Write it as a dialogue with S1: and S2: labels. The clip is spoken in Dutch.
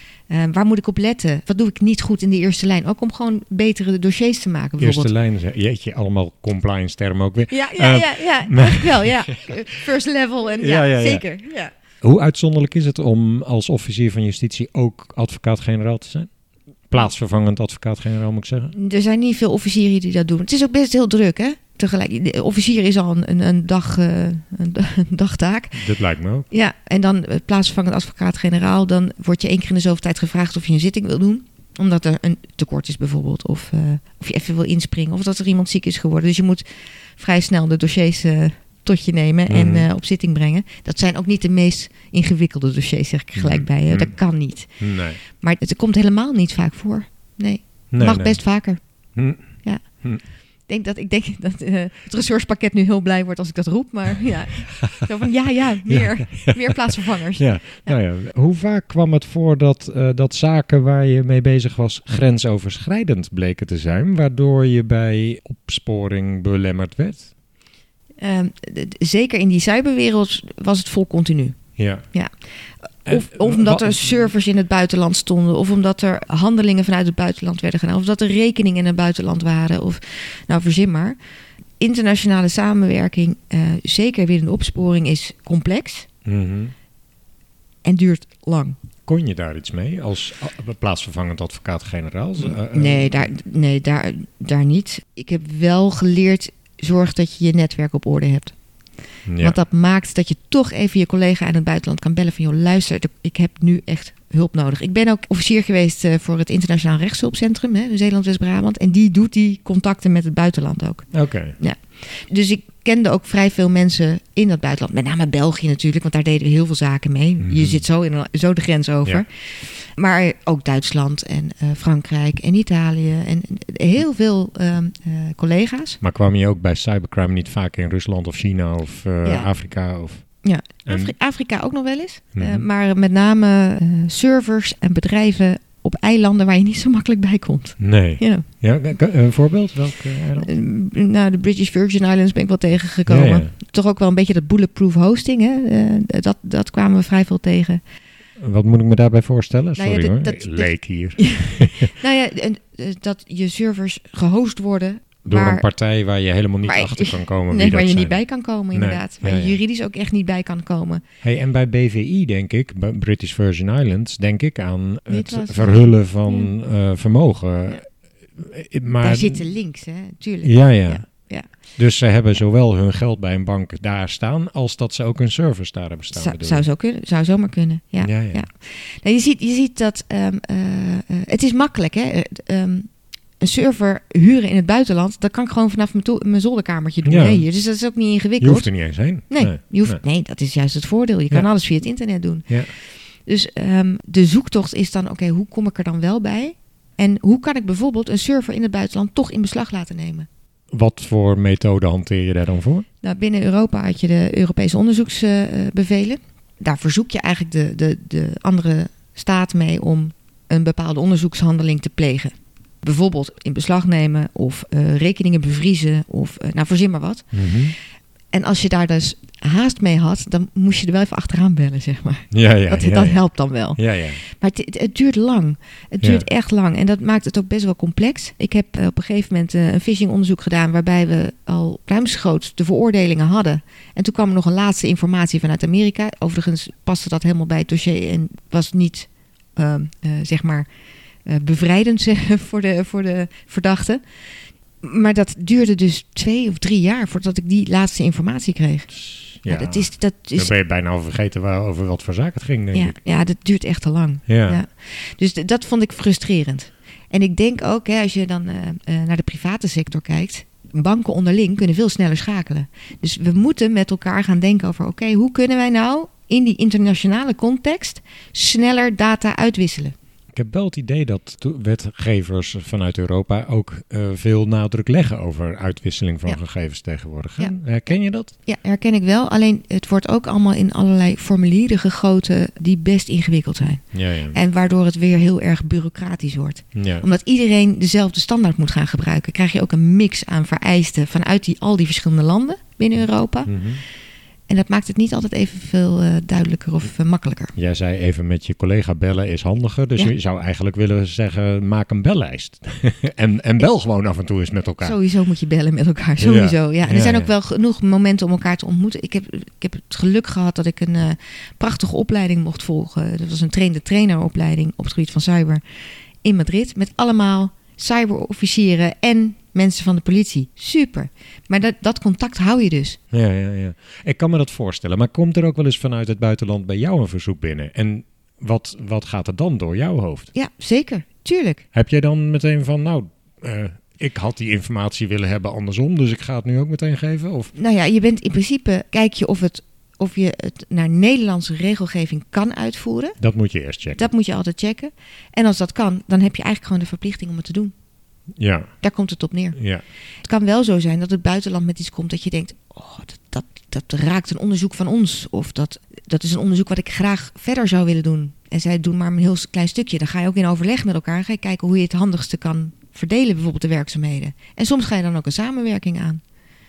S1: Eh, waar moet ik op letten? Wat doe ik niet goed in de eerste lijn? Ook om gewoon betere dossiers te maken,
S2: Eerste lijn, jeetje, allemaal compliance termen ook weer.
S1: Ja, ja,
S2: Eh,
S1: ja, ja, eigenlijk wel, ja. First level en ja,
S2: Ja, ja, ja.
S1: zeker. Ja.
S2: Hoe uitzonderlijk is het om als officier van justitie ook advocaat-generaal te zijn? Plaatsvervangend advocaat-generaal moet ik zeggen.
S1: Er zijn niet veel officieren die dat doen. Het is ook best heel druk, hè? Tegelijk, de officier is al een, een, dag, eh, een, da- een dagtaak.
S2: Dat lijkt me ook.
S1: Ja, en dan eh, plaatsvervangend advocaat-generaal. Dan word je één keer in de zoveel tijd gevraagd of je een zitting wil doen. Omdat er een tekort is bijvoorbeeld. Of, eh, of je even wil inspringen. Of dat er iemand ziek is geworden. Dus je moet vrij snel de dossiers tot je nemen en
S2: Mhm.
S1: op zitting brengen. Dat zijn ook niet de meest ingewikkelde dossiers, zeg ik gelijk bij. Hè? Dat
S2: Mhm.
S1: kan niet.
S2: Nee.
S1: Maar het komt helemaal niet vaak voor. Nee,
S2: nee
S1: mag
S2: nee.
S1: best vaker.
S2: Hm.
S1: Ja. Denk dat, ik denk dat eh, het resourcepakket nu heel blij wordt als ik dat roep. Maar ja, zo van ja, ja, meer, meer plaatsvervangers.
S2: Ja. Nou ja, hoe vaak kwam het voor dat, eh, dat zaken waar je mee bezig was grensoverschrijdend bleken te zijn, waardoor je bij opsporing belemmerd werd?
S1: Ehm, zeker in die cyberwereld was het vol continu.
S2: Ja.
S1: Ja.
S2: En
S1: Of, of omdat er servers in het buitenland stonden, of omdat er handelingen vanuit het buitenland werden gedaan, of dat er rekeningen in het buitenland waren, of nou verzin maar. Internationale samenwerking, eh, zeker weer in opsporing, is complex
S2: Mhm.
S1: en duurt lang.
S2: Kon je daar iets mee als plaatsvervangend advocaat-generaal? Eh, eh,
S1: Nee, daar, nee daar, daar niet. Ik heb wel geleerd, zorg dat je je netwerk op orde hebt.
S2: Ja.
S1: Want dat maakt dat je toch even je collega uit het buitenland kan bellen van... joh, luister, ik heb nu echt hulp nodig. Ik ben ook officier geweest eh, voor het Internationaal Rechtshulpcentrum... Hè, in Zeeland-West-Brabant. En die doet die contacten met het buitenland ook.
S2: Oké.
S1: Dus ik kende ook vrij veel mensen in dat buitenland. Met name België natuurlijk, want daar deden we heel veel zaken mee.
S2: Mhm.
S1: Je zit zo, in, zo de grens over.
S2: Ja.
S1: Maar ook Duitsland en eh, Frankrijk en Italië. En heel veel ehm, eh, collega's.
S2: Maar kwam je ook bij cybercrime niet vaak in Rusland of China of eh,
S1: Ja.
S2: Afrika? Of...
S1: Ja, Afri- Afrika ook nog wel eens.
S2: Mhm.
S1: maar met name servers en bedrijven op eilanden waar je niet zo makkelijk bij komt.
S2: Nee.
S1: Ja.
S2: Ja, een voorbeeld? Welk eiland?
S1: Eh, nou, de British Virgin Islands ben ik wel tegengekomen.
S2: Ja, ja.
S1: Toch ook wel een beetje dat bulletproof hosting. Hè? Eh, dat, dat kwamen we vrij veel tegen.
S2: Wat moet ik me daarbij voorstellen?
S1: Nou ja,
S2: Sorry hoor,
S1: dat-
S2: ik
S1: dit-
S2: leek hier.
S1: Nou ja, eh, dat je servers gehost worden.
S2: Door een partij waar je helemaal niet achter kan komen
S1: nee, waar
S2: dat
S1: je niet bij kan komen,
S2: Nee,
S1: inderdaad. Waar
S2: ja,
S1: je
S2: ja.
S1: juridisch ook echt niet bij kan komen.
S2: Hey, en bij BVI denk ik, bij British Virgin Islands, denk ik aan het verhullen van eh, vermogen. Eh, Maar,
S1: Daar zitten links, hè, tuurlijk.
S2: Ja, ja.
S1: Ja.
S2: Dus ze hebben zowel hun geld bij een bank daar staan, als dat ze ook hun servers daar hebben staan.
S1: Zou, zou, zo kunnen, zou zomaar kunnen. Ja,
S2: Ja,
S1: ja.
S2: ja.
S1: Nou, je, ziet, je ziet dat eh, eh, het is makkelijk. Hè? Eh, ehm, een server huren in het buitenland, dat kan ik gewoon vanaf mijn, mijn zolderkamertje doen.
S2: Ja.
S1: hè, hier. Dus dat is ook niet
S2: Je
S1: ingewikkeld.
S2: hoeft er niet eens heen.
S1: nee, je hoeft,
S2: nee.
S1: nee, dat is juist het voordeel. Je kan alles via het internet doen.
S2: Ja.
S1: Dus ehm, de zoektocht is dan, oké, hoe kom ik er dan wel bij? En hoe kan ik bijvoorbeeld een server in het buitenland toch in beslag laten nemen?
S2: Wat voor methode hanteer je daar dan voor?
S1: Nou, binnen Europa had je de Europese onderzoeksbevelen. Daar verzoek je eigenlijk de, de, de andere staat mee om een bepaalde onderzoekshandeling te plegen. Bijvoorbeeld in beslag nemen of eh, rekeningen bevriezen of eh, nou verzin maar wat.
S2: Mhm.
S1: En als je daar dus haast mee had, dan moest je er wel even achteraan bellen, zeg maar.
S2: Ja, ja,
S1: dat
S2: ja,
S1: dat
S2: ja.
S1: helpt dan wel.
S2: Ja, ja.
S1: Maar het, het, het duurt lang. Het
S2: Ja.
S1: duurt echt lang. En dat maakt het ook best wel complex. Ik heb eh, op een gegeven moment een phishingonderzoek gedaan... waarbij we al ruimschoots de veroordelingen hadden. En toen kwam er nog een laatste informatie vanuit Amerika. Overigens paste dat helemaal bij het dossier... en was niet, ehm, eh, zeg maar, bevrijdend zeg, voor, de, voor de verdachte. Maar dat duurde dus twee of drie jaar... voordat ik die laatste informatie kreeg. Ja,
S2: Ja.
S1: dat is... Dat
S2: Dan
S1: is
S2: ben je bijna al vergeten waar, over wat voor zaak het ging, denk
S1: ja,
S2: ik.
S1: ja, dat duurt echt te lang.
S2: Ja.
S1: Ja. Dus dat vond ik frustrerend. En ik denk ook, hè, als je dan eh, eh, naar de private sector kijkt, banken onderling kunnen veel sneller schakelen. Dus we moeten met elkaar gaan denken over, oké, hoe kunnen wij nou in die internationale context sneller data uitwisselen?
S2: Ik heb wel het idee dat wetgevers vanuit Europa ook eh, veel nadruk leggen over uitwisseling van
S1: Ja.
S2: gegevens tegenwoordig.
S1: Ja.
S2: Herken je dat?
S1: Ja, herken ik wel. Alleen het wordt ook allemaal in allerlei formulieren gegoten die best ingewikkeld zijn.
S2: Ja, ja.
S1: En waardoor het weer heel erg bureaucratisch wordt.
S2: ja.
S1: Omdat iedereen dezelfde standaard moet gaan gebruiken, krijg je ook een mix aan vereisten vanuit die, al die verschillende landen binnen Europa.
S2: Mhm.
S1: En dat maakt het niet altijd even veel eh, duidelijker of eh, makkelijker.
S2: Jij zei even met je collega bellen is handiger. Dus
S1: Ja.
S2: je zou eigenlijk willen zeggen, maak een bellijst. en, en bel gewoon af en toe eens met elkaar.
S1: Sowieso moet je bellen met elkaar, sowieso. Ja. En er
S2: Ja,
S1: zijn ook wel genoeg momenten om elkaar te ontmoeten. Ik heb, ik heb het geluk gehad dat ik een eh, prachtige opleiding mocht volgen. Dat was een trainde traineropleiding op het gebied van cyber in Madrid. Met allemaal cyberofficieren en mensen van de politie. Super. Maar dat, dat contact hou je dus.
S2: Ja, ja, ja. Ik kan me dat voorstellen. Maar komt er ook wel eens vanuit het buitenland bij jou een verzoek binnen? En wat, wat gaat er dan door jouw hoofd?
S1: Ja, zeker. Tuurlijk.
S2: Heb jij dan meteen van, nou, eh, ik had die informatie willen hebben andersom, dus ik ga het nu ook meteen geven? Of
S1: Nou ja, je bent in principe, kijk je of, het, of je het naar Nederlandse regelgeving kan uitvoeren.
S2: dat moet je eerst checken.
S1: Dat moet je altijd checken. En als dat kan, dan heb je eigenlijk gewoon de verplichting om het te doen.
S2: Ja,
S1: Daar komt het op neer.
S2: ja.
S1: Het kan wel zo zijn dat het buitenland met iets komt dat je denkt, oh, dat, dat, dat raakt een onderzoek van ons. Of dat, dat is een onderzoek wat ik graag verder zou willen doen. En zij doen maar een heel klein stukje. Dan ga je ook in overleg met elkaar ga je kijken hoe je het handigste kan verdelen, bijvoorbeeld de werkzaamheden. En soms ga je dan ook een samenwerking aan.